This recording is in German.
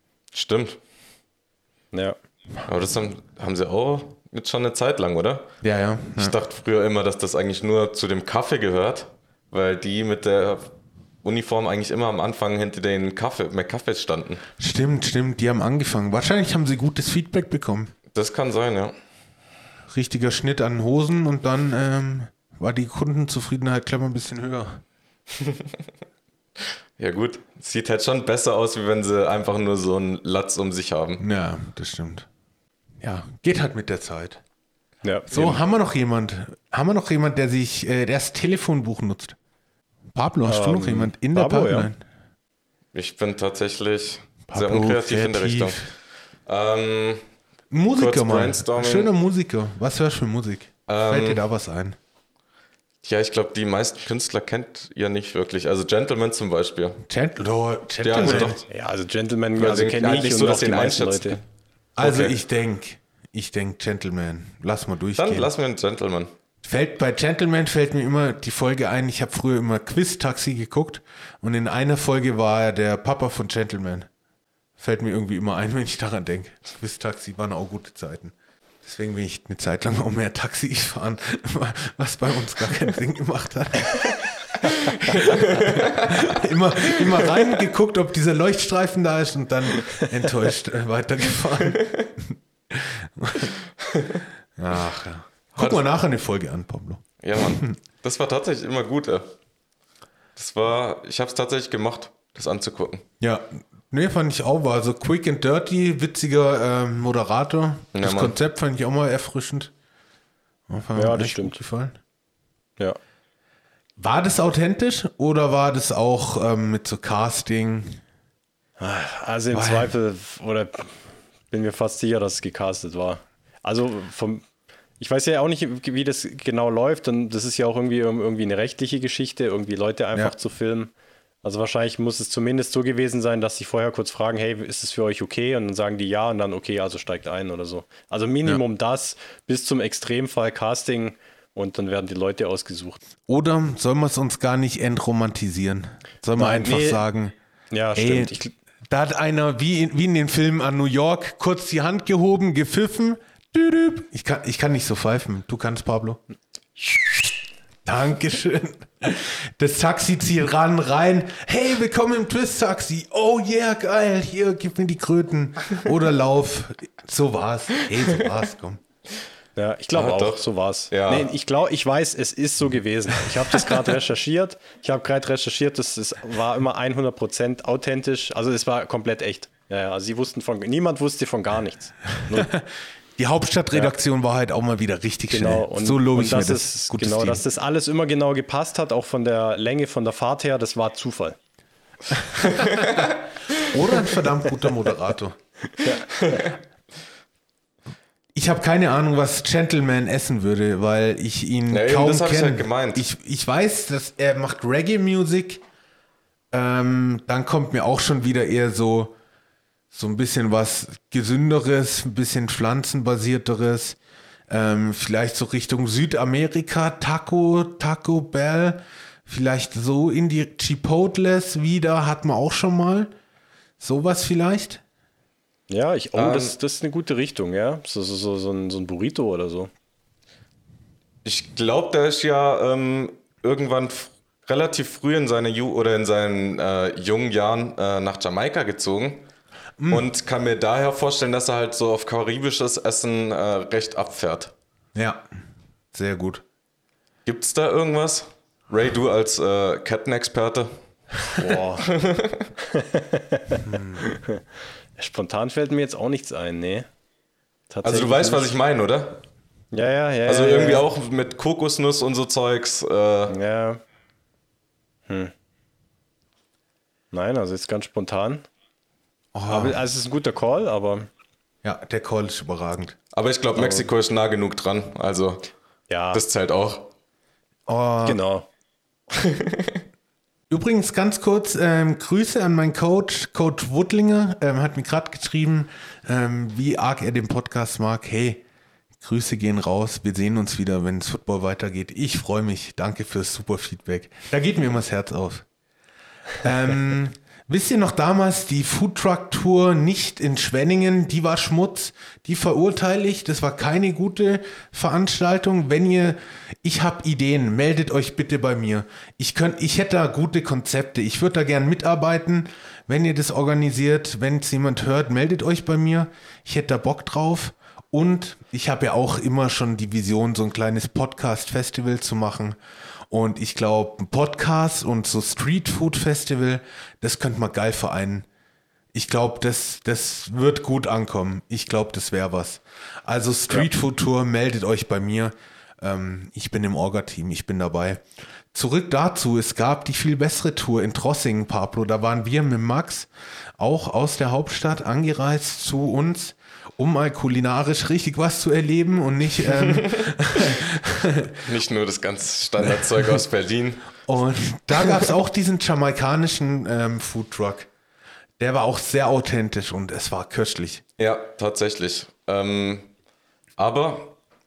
stimmt. ja. Aber das haben, haben sie auch jetzt schon eine Zeit lang, oder? Ja, ja. Ich dachte früher immer, dass das eigentlich nur zu dem Kaffee gehört, weil die mit der Uniform eigentlich immer am Anfang hinter den Kaffee, McCaffeys standen. Stimmt, stimmt, die haben angefangen. Wahrscheinlich haben sie gutes Feedback bekommen. Das kann sein, ja. Richtiger Schnitt an Hosen und dann ähm, war die Kundenzufriedenheit mal ein bisschen höher. Ja gut, sieht halt schon besser aus, wie wenn sie einfach nur so einen Latz um sich haben. Ja, das stimmt. Ja, geht halt mit der Zeit. ja. So, haben wir noch jemand? Haben wir noch jemand, der sich, äh, der das Telefonbuch nutzt? Pablo, hast du noch Ähm, jemand in der Pablo, ja. Pipeline? Ich bin tatsächlich sehr Pablo, unkreativ in der kreativ. Richtung. Ähm, Musiker brainstorming. Schöner Musiker. Was hörst du für Musik? Ähm, Fällt dir da was ein? ja, ich glaube, die meisten Künstler kennt ihr nicht wirklich. Also Gentleman zum Beispiel. Gentle, oh, Ja, Gentleman. doch. Ja, also Gentleman, Ja, also den- kenne ja, ich nicht so, dass die meisten. Leute. Also Okay. ich denke, ich denke Gentleman. Lass mal durchgehen. Dann lassen wir einen Gentleman. Fällt, bei Gentleman fällt mir immer die Folge ein, ich habe früher immer Quiz-Taxi geguckt und in einer Folge war er der Papa von Gentleman. Fällt mir irgendwie immer ein, wenn ich daran denke. Quiz-Taxi waren auch gute Zeiten. Deswegen bin ich eine Zeit lang auch mehr Taxi gefahren, was bei uns gar keinen Sinn gemacht hat. immer, immer reingeguckt, ob dieser Leuchtstreifen da ist und dann enttäuscht äh, weitergefahren. Ach ja. Guck mal nachher eine Folge an, Pablo. Ja, Mann. Das war tatsächlich immer gut. ey. Das war, ich habe es tatsächlich gemacht, das anzugucken. Ja, nee, fand ich auch. War so quick and dirty, witziger ähm, Moderator. Ja, das Mann. Konzept fand ich auch mal erfrischend. Ja, das stimmt. Gut gefallen. Ja. War das authentisch oder war das auch ähm, mit so Casting? Also im Weil- Zweifel, oder bin mir fast sicher, dass es gecastet war. Also vom, Ich weiß ja auch nicht, wie das genau läuft. Und das ist ja auch irgendwie, irgendwie eine rechtliche Geschichte, irgendwie Leute einfach Ja. zu filmen. Also wahrscheinlich muss es zumindest so gewesen sein, dass sie vorher kurz fragen, hey, ist es für euch okay? Und dann sagen die ja und dann okay, also steigt ein oder so. Also Minimum das bis zum Extremfall Casting und dann werden die Leute ausgesucht. Oder soll man es uns gar nicht entromantisieren? Soll man einfach nee. sagen, Ja, ey, stimmt. Ich, da hat einer wie in, wie in den Filmen an New York kurz die Hand gehoben, gepfiffen. Ich kann, ich kann nicht so pfeifen. Du kannst, Pablo. Dankeschön. Das Taxi zieht ran, rein. Hey, willkommen im Twist-Taxi. Oh yeah, geil. Hier, gib mir die Kröten. Oder lauf. So war's. Ey, so war's, komm. Ja, ich glaube Ah, auch, doch. so war's. Ja. Nee, ich glaube, ich weiß, es ist so gewesen. Ich habe das gerade recherchiert. Ich habe gerade recherchiert, das ist, war immer 100% authentisch. Also es war komplett echt. Ja, ja, also sie wussten von, niemand wusste von gar nichts. Nur, Die Hauptstadtredaktion war halt auch mal wieder richtig genau. schnell. Und, so lobe ich mir das. es, Gutes genau, Team. dass das alles immer genau gepasst hat, auch von der Länge, von der Fahrt her, das war Zufall. Oder ein verdammt guter Moderator. Ich habe keine Ahnung, was Gentleman essen würde, weil ich ihn Ja, kaum hab ich kenne. halt gemeint. Ich, ich weiß, dass er macht Reggae-Music. Ähm, dann kommt mir auch schon wieder eher so, so ein bisschen was Gesünderes, ein bisschen pflanzenbasierteres. Ähm, vielleicht so Richtung Südamerika, Taco, Taco Bell. Vielleicht so in die Chipotles wieder, hat man auch schon mal. Sowas vielleicht? Ja, ich, oh, Ähm, das, das ist eine gute Richtung, ja. So, so, so, so, ein, so ein Burrito oder so. Ich glaube, der ist ja ähm, irgendwann relativ früh in seine Ju oder in seinen äh, jungen Jahren äh, nach Jamaika gezogen und kann mir daher vorstellen, dass er halt so auf karibisches Essen äh, recht abfährt. Ja, sehr gut. Gibt's da irgendwas? Ray, du als äh, Kettenexperte? Boah. Spontan fällt mir jetzt auch nichts ein, nee. Also du weißt, was ich meine, oder? Ja, ja, ja. Also ja, irgendwie ja. auch mit Kokosnuss und so Zeugs. Äh, Ja. Hm. Nein, also jetzt ganz spontan. Aber, also es ist ein guter Call, aber Ja, der Call ist überragend. aber ich glaube, Mexiko ist nah genug dran. Also ja, das zählt auch. Oh, genau. Übrigens ganz kurz, ähm, Grüße an meinen Coach, Coach Wuttlinger, ähm, hat mir gerade geschrieben, ähm, wie arg er den Podcast mag. Hey, Grüße gehen raus, wir sehen uns wieder, wenn es Football weitergeht. Ich freue mich, danke fürs super Feedback. Da geht mir immer das Herz auf. Ähm, wisst ihr noch damals die Foodtruck Tour nicht in Schwenningen? Die war Schmutz, die verurteile ich. Das war keine gute Veranstaltung. Wenn ihr, ich habe Ideen, meldet euch bitte bei mir. Ich könnt, ich hätte da gute Konzepte. Ich würde da gern mitarbeiten. Wenn ihr das organisiert, wenn es jemand hört, meldet euch bei mir. Ich hätte da Bock drauf. Und ich habe ja auch immer schon die Vision, so ein kleines Podcast-Festival zu machen. Und ich glaube, ein Podcast und so Street Food Festival, das könnte man geil vereinen. Ich glaube, das, das wird gut ankommen. Ich glaube, das wäre was. Also Street Food Tour, meldet euch bei mir. Ähm, ich bin im Orga-Team, ich bin dabei. Zurück dazu, es gab die viel bessere Tour in Trossingen, Pablo. Da waren wir mit Max auch aus der Hauptstadt angereist zu uns, um mal kulinarisch richtig was zu erleben und nicht ähm, Nicht nur das ganze Standardzeug aus Berlin. Und da gab es auch diesen jamaikanischen ähm, Foodtruck. Der war auch sehr authentisch und es war köstlich. Ja, tatsächlich. Ähm, aber